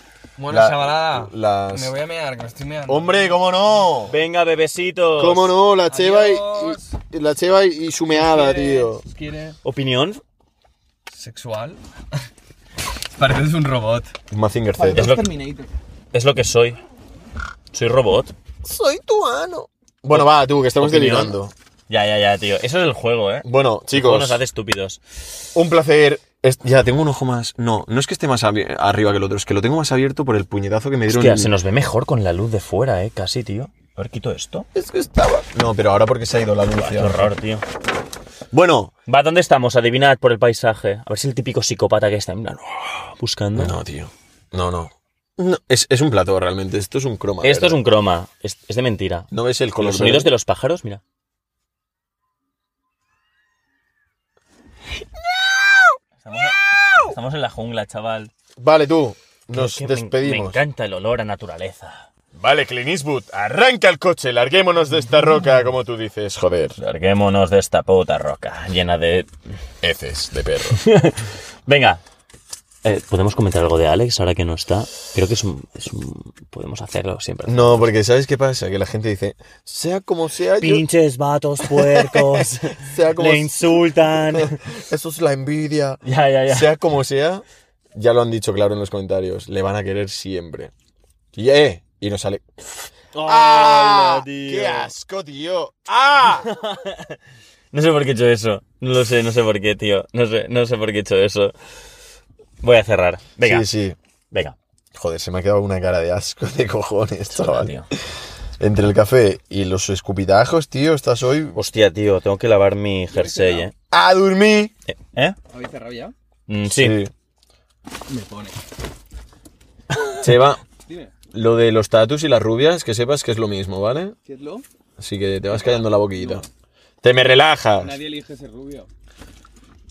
Bueno, La- chavalada. las- Me voy a mear, que me estoy meando. Hombre, ¿cómo no? Venga, bebesitos. ¿Cómo no? La cheva y, Adiós. y- la cheva y- y su meada, tío. ¿Quiere Opinión. sexual? Pareces un robot. Mazinger Es Z. lo, es lo que soy. Soy robot. Soy tu ano. Bueno, va, tú, que estamos Opinión. delirando. Ya, ya, ya, tío. Eso es el juego, ¿eh? Bueno, Todo chicos, nos hace estúpidos. un placer. Es- ya, tengo un ojo más. No, no es que esté más abi- arriba que el otro, es que lo tengo más abierto por el puñetazo que me dieron. Hostia, se nos ve mejor con la luz de fuera, ¿eh? Casi, tío. A ver, quito esto. Es que estaba. No, pero ahora porque se ha ido la luz. Qué ya. horror, tío. Bueno. Va, ¿dónde estamos? Adivinad por el paisaje. A ver si el típico psicópata que está en plan, ¡oh! buscando. No, tío. No, no. No, es, es un plató realmente. Esto es un croma. esto es ¿verdad? un croma. Es, es de mentira. ¿No ves el color los sonidos de verde? los pájaros, mira. Estamos, estamos en la jungla, chaval. Vale, tú. Nos Que me- Me, despedimos. encanta el olor a naturaleza. vale, Clint Eastwood, arranca el coche, larguémonos de esta roca, como tú dices. Joder, Larguémonos de esta puta roca llena de... heces de perro. Venga, Eh, ¿Podemos comentar algo de Alex ahora que no está? Creo que es un. es un- podemos hacerlo siempre. No, porque ¿sabes qué pasa? Que la gente dice, sea como sea, yo, Pinches vatos puercos. sea como le insultan. eso es la envidia. ya, ya, ya. Sea como sea, ya lo han dicho claro en los comentarios, le van a querer siempre. Y, eh, y nos sale... ¡Ah! ¡Hala, tío! ¡Qué asco, tío! ¡Ah! No sé por qué he hecho eso. No lo sé, no sé por qué, tío. No sé, no sé por qué he hecho eso. Voy a cerrar. Venga, Sí, sí. venga. Joder, se me ha quedado una cara de asco de cojones, chaval. Tío. Entre el café y los escupitajos, tío, estás hoy... Hostia, tío, tengo que lavar mi jersey, ¿eh? ¡A dormir! ¿Eh? ¿Eh? ¿Habéis cerrado ya? Mm, sí. Me pone. Seba, Dime, lo de los tatus y las rubias, que sepas que es lo mismo, ¿vale? ¿qué es lo? Así que te vas callando la boquillita. ¡Te me relajas! Nadie elige ser rubio.